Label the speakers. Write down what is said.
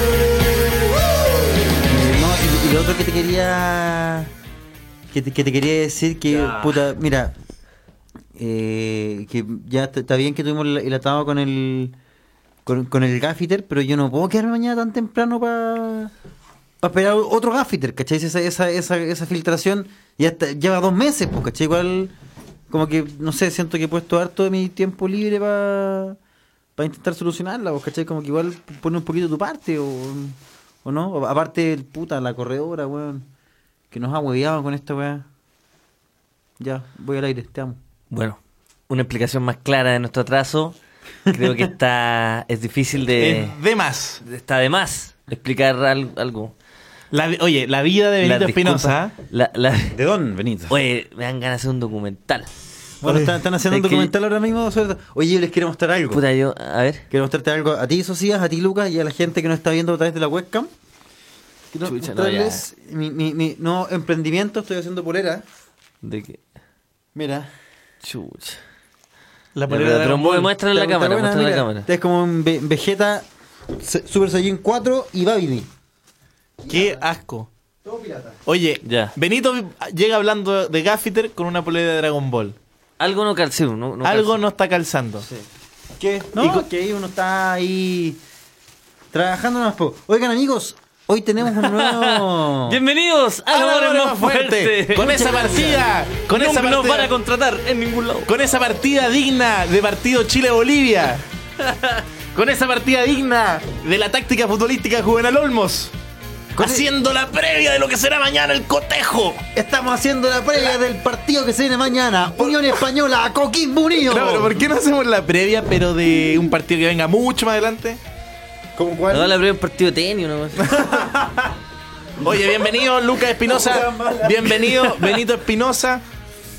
Speaker 1: no, y, y lo otro que te quería. Que te, que te quería decir que, puta, mira. eh, que ya está- está bien que tuvimos el, el atado con el. Con, con el gaffiter, pero yo no puedo quedarme mañana tan temprano para. Para esperar otro gaffiter, ¿cachai? Esa, esa, esa, esa filtración ya está- lleva dos meses, pues, ¿cachai? Igual, como que, no sé, siento que he puesto harto de mi tiempo libre para para intentar solucionarla, pues, ¿cachai? Como que igual pone un poquito de tu parte, o, o no. O- Aparte, el puta, la corredora, weón, que nos ha hueveado con esta weá. Ya, voy al aire, te amo.
Speaker 2: Bueno, una explicación más clara de nuestro atraso. Creo que está es difícil de
Speaker 3: Es de más.
Speaker 2: está de más explicar al- algo.
Speaker 3: La vi- oye, la vida de
Speaker 2: La
Speaker 3: Benito
Speaker 2: disculpa-
Speaker 3: Espinosa.
Speaker 2: la- la-
Speaker 1: ¿De dónde, Benito?
Speaker 2: Oye, me dan ganas de hacer un documental.
Speaker 1: Bueno, están, están haciendo un
Speaker 2: Es que-
Speaker 1: documental ahora mismo sobre... Oye, yo les quiero mostrar algo.
Speaker 2: Puta, yo, a ver.
Speaker 1: Quiero mostrarte algo a ti, Socias, a ti, Lucas, y a la gente que nos está viendo a través de la webcam. Quiero
Speaker 2: Chucha, no,
Speaker 1: mostrarles mi, mi, mi nuevo emprendimiento, estoy haciendo polera.
Speaker 2: De qué
Speaker 1: Mira.
Speaker 2: chucha.
Speaker 3: La
Speaker 2: Ya,
Speaker 3: polera
Speaker 2: pero
Speaker 3: de
Speaker 2: pero
Speaker 3: Dragon Ball.
Speaker 2: mu- muéstrale la
Speaker 1: Está- está
Speaker 2: cámara,
Speaker 1: buena,
Speaker 2: muéstrale la
Speaker 1: mira.
Speaker 2: cámara.
Speaker 1: Este es como un Ve- Vegeta Se- Super Saiyan 4 y Babidi.
Speaker 3: Qué asco.
Speaker 1: Todo pirata.
Speaker 3: Oye,
Speaker 2: Ya.
Speaker 3: Benito llega hablando de Gaffiter con una polera de Dragon Ball.
Speaker 2: Algo no calcé, no, no
Speaker 3: Algo
Speaker 2: calcé.
Speaker 3: no está calzando.
Speaker 1: ¿Qué?
Speaker 3: No.
Speaker 1: Y co- que ahí uno está ahí trabajando más poco. Oigan, amigos, hoy tenemos un nuevo.
Speaker 2: Bienvenidos a
Speaker 3: Ahora
Speaker 2: Amor es
Speaker 3: Amor es
Speaker 2: más fuerte.
Speaker 3: Con esa partida. Con
Speaker 2: no
Speaker 3: esa
Speaker 2: nos van a
Speaker 3: partida.
Speaker 2: contratar en ningún lado.
Speaker 3: Con esa partida digna de partido Chile-Bolivia. Con esa partida digna de la táctica futbolística Juvenal Olmos.
Speaker 2: e-
Speaker 3: Haciendo la previa de lo que será mañana el cotejo.
Speaker 1: Estamos haciendo la previa del partido que se viene mañana. Unión Española a Coquimbo Unido.
Speaker 3: Claro, pero ¿por qué no hacemos la previa, pero de un partido que venga mucho más adelante?
Speaker 1: ¿Cómo
Speaker 2: Nos da
Speaker 1: cuál?
Speaker 2: la primera partido de tenis, una cosa.
Speaker 3: Oye, bienvenido Lucas Espinosa, bienvenido Benito Espinosa.